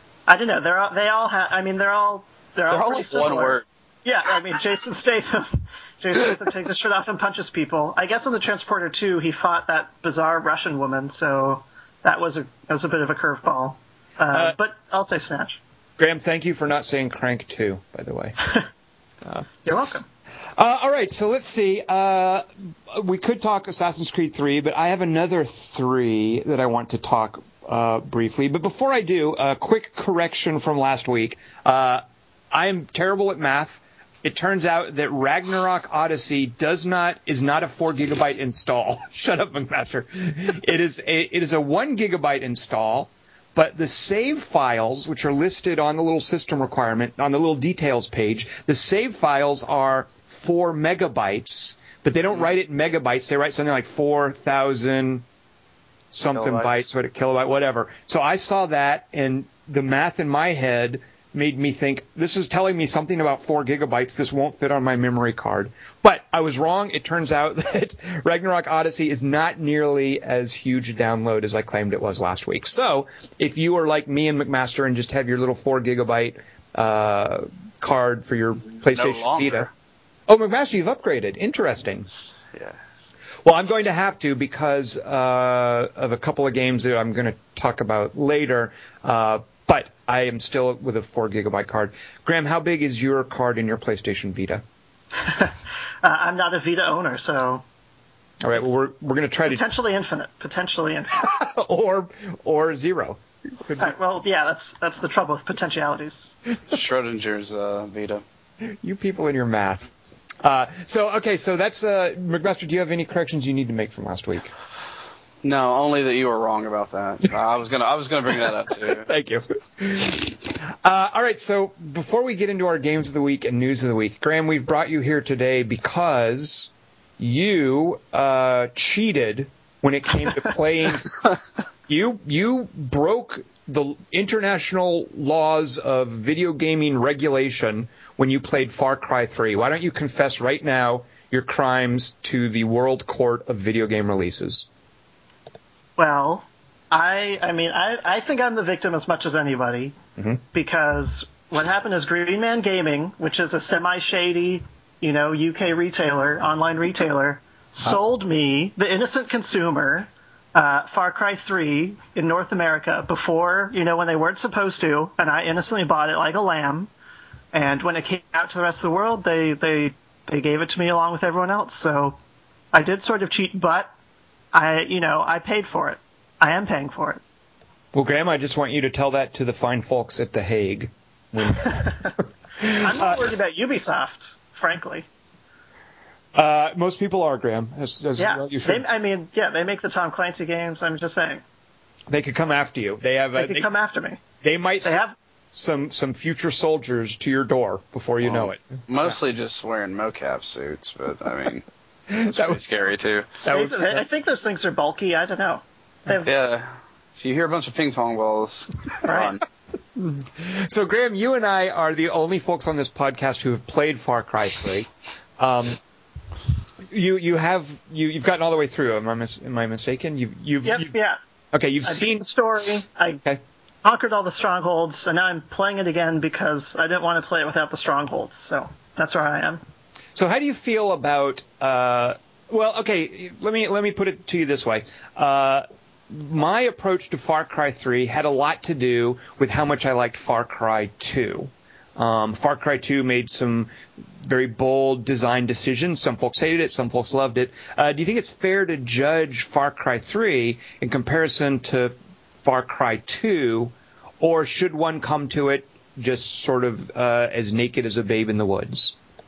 I don't know. They're all, they all have. I mean, they're all they're, they're all all pretty like one similar. word. Yeah, I mean, Jason Statham. Jason Statham takes his shirt off and punches people. I guess in the Transporter 2, he fought that bizarre Russian woman, so that was a that was a bit of a curveball. Uh, Uh, but I'll say Snatch. Graham, thank you for not saying Crank 2, by the way. You're welcome. Uh, all right, so let's see. Uh, we could talk Assassin's Creed 3, but I have another three that I want to talk uh, briefly. But before I do, a quick correction from last week. Uh, I am terrible at math. It turns out that Ragnarok Odyssey does not is not a four gigabyte install. Shut up, McMaster. It is a it is a one gigabyte install. But the save files, which are listed on the little system requirement, on the little details page, the save files are four megabytes, but they don't write it in megabytes. They write something like 4,000 something Kilobytes. bytes, what a kilobyte, whatever. So I saw that, and the math in my head made me think this is telling me something about four gigabytes. This won't fit on my memory card. But I was wrong. It turns out that Ragnarok Odyssey is not nearly as huge a download as I claimed it was last week. So if you are like me and McMaster and just have your little four gigabyte uh, card for your PlayStation longer. Vita. Oh, McMaster, you've upgraded. Interesting. Yeah. Well, I'm going to have to because uh, of a couple of games that I'm going to talk about later. Uh, but I am still with a four gigabyte card. Graham, how big is your card in your PlayStation Vita? Uh, I'm not a Vita owner, so All right, well we're we're going to try to potentially infinite. Potentially infinite. or or zero. All right, well, yeah, that's that's the trouble with potentialities. Schrodinger's uh, Vita. You people in your math. Uh, so okay, so that's uh, McMaster. Do you have any corrections you need to make from last week? No, only that you were wrong about that. I was gonna I was gonna bring that up too. Thank you. Uh, all right, so before we get into our games of the week and news of the week, Graham, we've brought you here today because you uh, cheated when it came to playing. you you broke the international laws of video gaming regulation when you played Far Cry 3. Why don't you confess right now your crimes to the World Court of Video Game Releases? Well, I I mean I I think I'm the victim as much as anybody Mhm. because what happened is Green Man Gaming, which is a semi shady, you know, UK retailer, online retailer, sold me the innocent consumer uh, Far Cry 3 in North America before, you know, when they weren't supposed to, and I innocently bought it like a lamb. And when it came out to the rest of the world, they they they gave it to me along with everyone else. So I did sort of cheat, but I, you know, I paid for it. I am paying for it. Well, Graham, I just want you to tell that to the fine folks at The Hague. When, I'm not worried about Ubisoft, frankly. Uh, most people are, Graham. As, as Yeah, well you they. I mean, yeah, they make the Tom Clancy games. I'm just saying, They could come after you. They have. they A, could they, come after me. they might They have. some some future soldiers to your door before you know it. Mostly just wearing mocap suits, but I mean it's That pretty was- scary too. That would, they- I think those things are bulky. I don't know. Have, Yeah. If you hear a bunch of ping pong balls, Right. run. so, Graham, you and I are the only folks on this podcast who have played Far Cry 3. Um, you you have you you've gotten all the way through. Am I mis- am I mistaken? You've you've, Yep. you've Yeah. okay. You've I seen the story. I okay. conquered all the strongholds, and now I'm playing it again because I didn't want to play it without the strongholds. So that's where I am. So how do you feel about? Uh, well, okay. Let me let me put it to you this way. Uh, my approach to Far Cry 3 had a lot to do with how much I liked Far Cry 2. Um, Far Cry 2 made some very bold design decisions. Some folks hated it, some folks loved it. Uh, do you think it's fair to judge Far Cry 3 in comparison to Far Cry 2, or should one come to it just sort of uh, as naked as a babe in the woods?